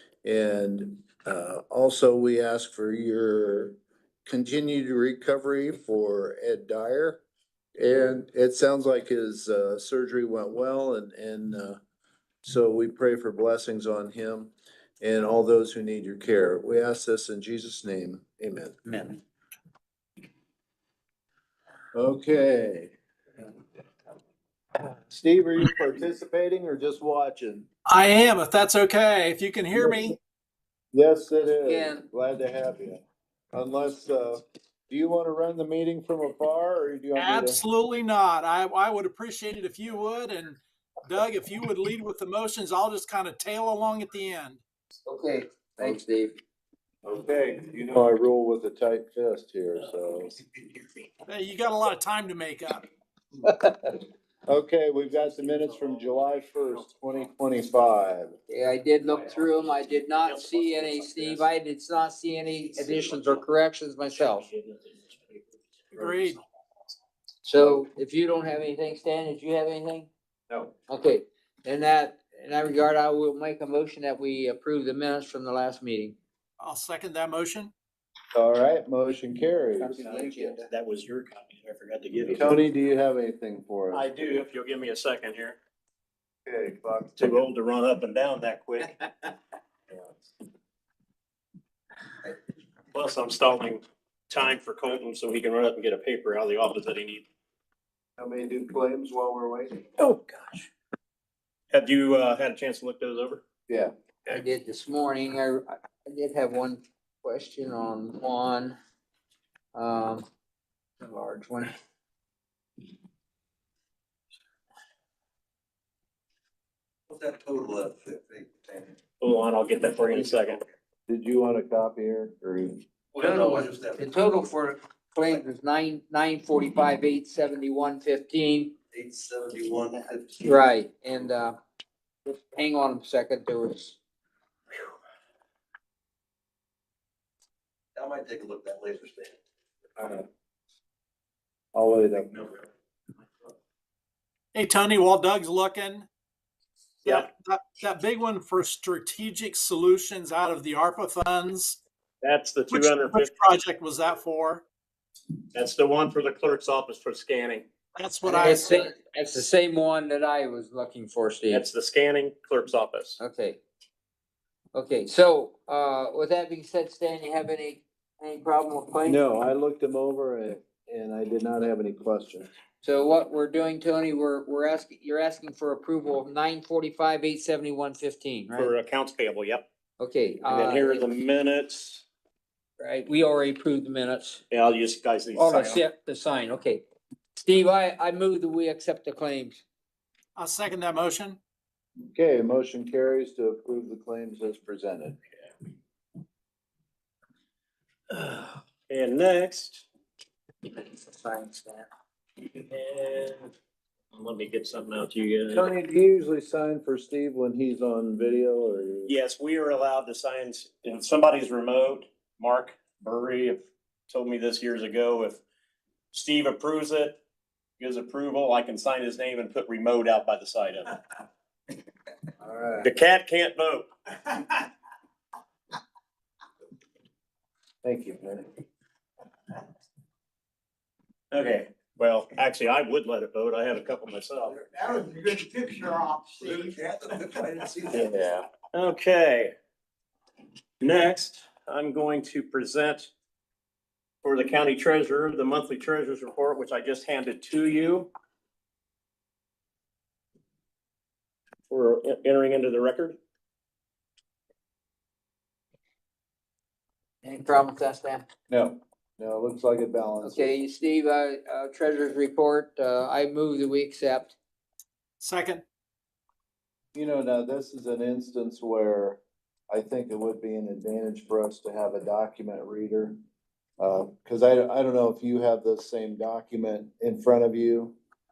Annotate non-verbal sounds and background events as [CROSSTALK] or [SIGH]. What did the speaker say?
And uh, also, we ask for your continued recovery for Ed Dyer. And it sounds like his uh, surgery went well and, and uh, so we pray for blessings on him and all those who need your care. We ask this in Jesus' name. Amen. Mm-hmm. Amen. Okay. Steve, are you participating or just watching? I am, if that's okay, if you can hear me. Yes, it is. Again. Glad to have you. Unless, uh, do you want to run the meeting from afar or do you want me to? Absolutely not. I, I would appreciate it if you would. And Doug, if you would lead with the motions, I'll just kind of tail along at the end. Okay, thanks, Dave. Okay, you know I rule with a tight fist here, so. Hey, you got a lot of time to make up. Okay, we've got the minutes from July first, twenty twenty-five. Yeah, I did look through them. I did not see any, Steve, I did not see any additions or corrections myself. Agreed. So if you don't have anything, Stan, did you have anything? No. Okay, in that, in that regard, I will make a motion that we approve the minutes from the last meeting. I'll second that motion. All right, motion carries. That was your copy. I forgot to give you. Tony, do you have anything for us? I do, if you'll give me a second here. Okay, Buck. Too old to run up and down that quick. Plus, I'm stalling time for Colton so he can run up and get a paper out of the office that he needs. How many do claims while we're waiting? Oh, gosh. Have you, uh, had a chance to look those over? Yeah. I did this morning, I, I did have one question on one. Um, a large one. What's that total of that they obtained? Hold on, I'll get that for you in a second. Did you want a copier or? Well, no, I just have The total for claims is nine, nine forty-five, eight seventy-one fifteen. eight seventy-one fifteen. Right, and, uh, hang on a second, there was, I might take a look at that laser stand. I'll wait up. No. Hey, Tony, while Doug's looking. Yeah. that- That, that big one for strategic solutions out of the ARPA funds. That's the Which, two hundred which fifty, project was that for? that's the one for the clerk's office for scanning. That's what I that's, said. the- that's the same one that I was looking for, Steve. That's the scanning clerk's office. Okay. Okay, so, uh, with that being said, Stan, you have any, any problem with claims? No, I looked them over and, and I did not have any questions. So what we're doing, Tony, we're, we're asking, you're asking for approval of nine forty-five, eight seventy-one fifteen, right? For accounts payable, yep. Okay, And then here are uh, the minutes. right, we already approved the minutes. Yeah, I'll use guys. these Oh, sign that's it, the sign, okay. Steve, I, I move that we accept the claims. I'll second that motion. Okay, motion carries to approve the claims as presented. off. And next. Sign, Stan. and Let me get something out to you. guys. Tony, do you usually sign for Steve when he's on video or? you- Yes, we are allowed to sign, if somebody's remote, Mark Burry have told me this years ago, if Steve approves it, gives approval, I can sign his name and put remote out by the side of it. All right, The cat can't vote. thank you, Tony. Okay, well, actually, I would let it vote. I had a couple myself. That was a good picture op, Steve. [LAUGHS] I didn't see that. Yeah. Okay. Next, I'm going to present for the county treasurer, the monthly treasurer's report, which I just handed to you. We're entering into the record. Any problem with that, Stan? No, no, it looks like it balances. Okay, Steve, uh, uh, treasurer's report, uh, I move that we accept. Second. You know, now this is an instance where I think it would be an advantage for us to have a document reader. Uh, cause I, I don't know if you have the same document in front of you.